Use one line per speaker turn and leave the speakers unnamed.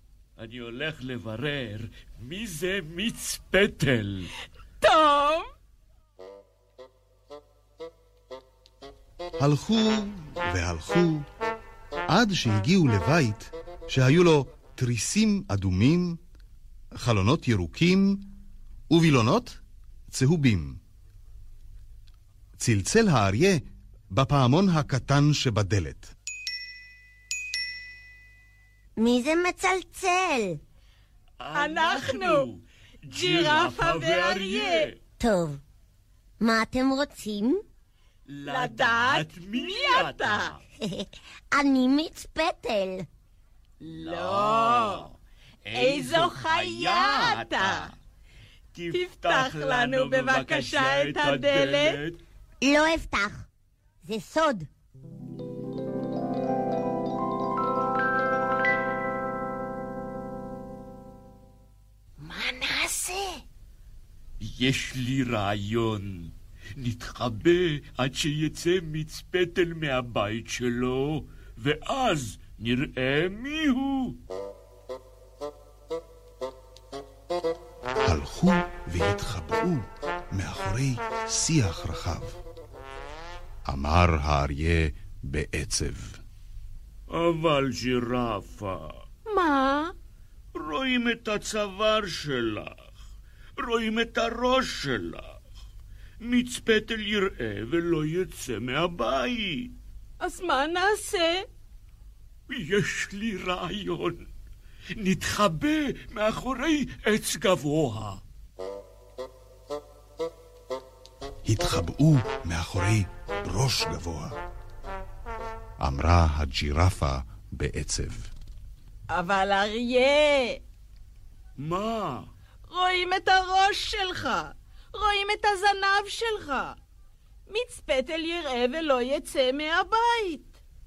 אני הולך לברר מי זה מיץ פטל.
טוב,
הלכו והלכו עד שהגיעו לבית שהיו לו תריסים אדומים, חלונות ירוקים ווילונות צהובים. צלצל האריה בפעמון הקטן שבדלת.
מי זה מצלצל?
אנחנו, ג'ירפה ואריה,
טוב, מה אתם רוצים?
לדעת מי אתה.
אני מיץ פטל.
לא, איזו חיה אתה. תפתח לנו בבקשה את הדלת.
לא אפתח. זה סוד.
מה נעשה? יש לי רעיון. נתחבא עד שיצא מיץ פטל מהבית שלו, ואז נראה מיהו.
הלכו והתחבאו מאחורי שיח רחב. אמר האריה בעצב.
אבל ג'ירפה,
מה?
רואים את הצוואר שלך, רואים את הראש שלך. מיץ פטל יראה ולא יצא מהבית.
אז מה נעשה?
יש לי רעיון. נתחבא מאחורי עץ גבוה.
התחבאו מאחורי ראש גבוה. אמרה הג'ירפה בעצב.
אבל אריה,
מה?
רואים את הראש שלך, רואים את הזנב שלך. מיץ פטל יראה ולא יצא מהבית.